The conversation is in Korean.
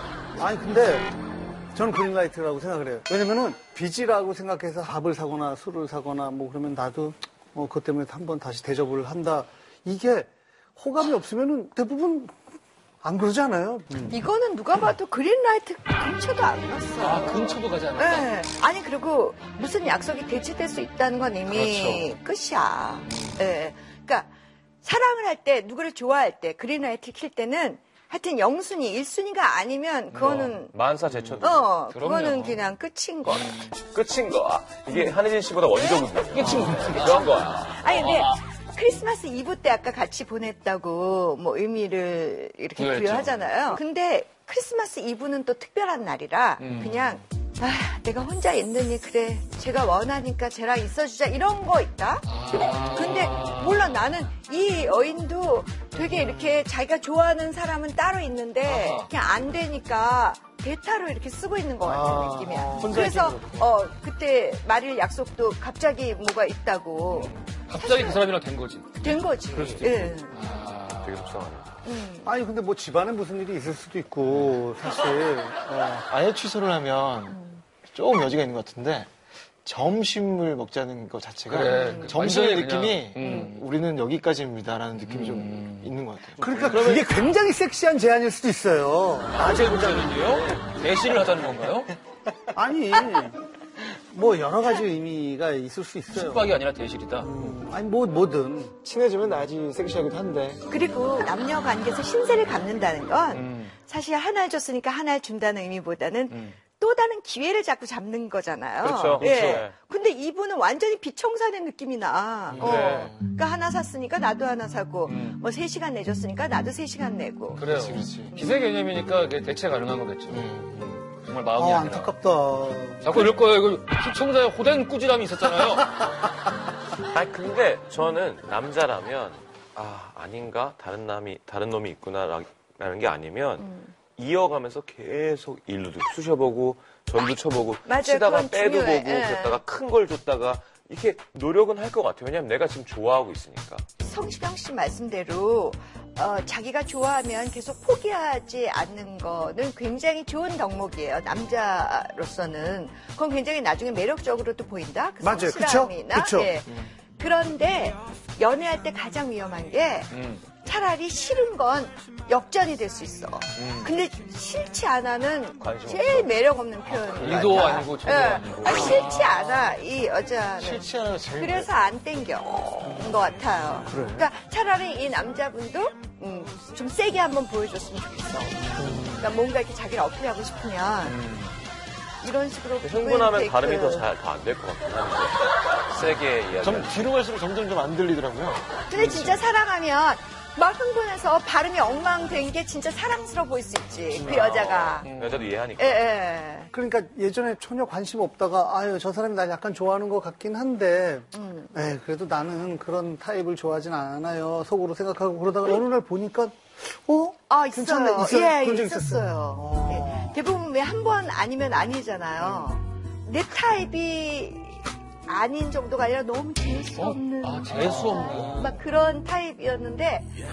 아니 근데 저는 그린라이트라고 생각을 해요. 왜냐면은 빚이라고 생각해서 밥을 사거나 술을 사거나 뭐 그러면 나도 뭐 그것 때문에 한번 다시 대접을 한다. 이게 호감이 없으면은 대부분 안 그러지 않아요? 음. 이거는 누가 봐도 그린라이트 근처도 안 아, 갔어. 근처도 가지 않았다. 네. 아니 그리고 무슨 약속이 대체될 수 있다는 건 이미 그렇죠. 끝이야. 음. 예. 그러니까 사랑을 할 때 누구를 좋아할 때 그린라이트 킬 때는 하여튼 영순위, 일순위가 아니면 그거는 만사 제천 어, 그럼요. 그거는 그냥 끝인 거. 끝인 거야. 이게 한혜진 씨보다 원조군요. 끝인 거야. 그런 거야. 아니 근데 크리스마스 이브 때 아까 같이 보냈다고 뭐 의미를 이렇게 그랬죠. 부여하잖아요. 근데 크리스마스 이브는 또 특별한 날이라 음. 그냥 아, 내가 혼자 있느니 그래 제가 원하니까 쟤랑 있어주자 이런 거 있다. 아. 근데 몰라 나는 이 여인도 되게 이렇게 자기가 좋아하는 사람은 따로 있는데 그냥 안 되니까 대타로 이렇게 쓰고 있는 것 같은 아. 느낌이야. 혼자 그래서 어 그때 말일 약속도 갑자기 뭐가 있다고 음. 갑자기 그 사람이랑 된 거지. 된 거지. 예. 아, 음. 되게 속상하네. 아니 근데 뭐 집안에 무슨 일이 있을 수도 있고 사실. 어. 아예 취소를 음. 하면 조금 여지가 있는 것 같은데 점심을 먹자는 것 자체가 그래, 그 점심의 완전히 그냥, 느낌이 음. 우리는 여기까지입니다라는 느낌이 좀 있는 것 같아요. 그러니까 그게 굉장히 섹시한 제안일 수도 있어요. 낮에 보자는데요? 대시를 하자는 건가요? 아니 뭐 여러 가지 의미가 있을 수 있어요. 숙박이 아니라 대실이다. 음, 아니 뭐 뭐든. 친해지면 낮이 섹시하기도 한데 그리고 남녀 관계에서 신세를 갚는다는 건 음. 사실 하나를 줬으니까 하나를 준다는 의미보다는 또 다른 기회를 자꾸 잡는 거잖아요. 그렇죠. 예. 그렇죠. 음. 근데 이분은 완전히 비청산의 느낌이 나. 어. 그래. 그러니까 하나 샀으니까 나도 하나 사고, 음. 뭐 세시간 내줬으니까 나도 세시간 내고. 그래요. 그렇지, 그렇지. 기세 개념이니까 이게 대체 가능한 거겠죠. 음, 정말 마음이 아 아니라. 안타깝다. 자꾸 이럴 거예요. 이거 시청자의 호된 꾸지람이 있었잖아요. 아니 근데 저는 남자라면 아 아닌가 다른 남이 다른 놈이 있구나라는 게 아니면 음. 이어가면서 계속 일로도 쑤셔보고 전도 쳐보고 맞아요. 치다가 그건 빼도 중요해. 보고 예. 그랬다가 큰 걸 줬다가 이렇게 노력은 할 것 같아요. 왜냐면 내가 지금 좋아하고 있으니까. 성시경 씨 말씀대로 어, 자기가 좋아하면 계속 포기하지 않는 거는 굉장히 좋은 덕목이에요. 남자로서는 그건 굉장히 나중에 매력적으로도 보인다. 그 맞아요. 그쵸? 성실함이나 그쵸? 음. 예. 그런데 연애할 때 가장 위험한 게 음. 차라리 싫은 건 역전이 될 수 있어. 음. 근데 싫지 않아는 관심 제일 매력 없는 표현인 것 이도 같아. 아, 아니고 저도 예. 아니고. 아, 싫지 않아 이 여자는. 싫지 않아도 재밌는 그래서 안 땡겨 것 같아요. 그러니까 차라리 이 남자분도 음, 좀 세게 한번 보여줬으면 좋겠어. 그러니까 뭔가 이렇게 자기를 어필하고 싶으면 이런 식으로 음. 그 흥분하면 보여도 발음이 되고. 더 잘 안 될 것 같긴 한데 세게 이야기. 점 뒤로 갈수록 점점 좀 안 들리더라고요. 근데 진짜 사랑하면 막 흥분해서 발음이 엉망된 게 진짜 사랑스러워 보일 수 있지. 그 여자가. 어, 여자도 이해하니까. 예, 예. 그러니까 예전에 전혀 관심 없다가 아유 저 사람이 날 약간 좋아하는 것 같긴 한데 음. 에 그래도 나는 그런 타입을 좋아하진 않아요 속으로 생각하고 그러다가 어느 날 보니까 어 아, 괜찮네 있어요. 있어요? 예, 그런 적 있었어요. 어. 예. 대부분 왜 한 번 아니면 아니잖아요. 내 타입이 아닌 정도가 아니라 너무 재수 없는 아, 재수 없는. 막 그런 타입이었는데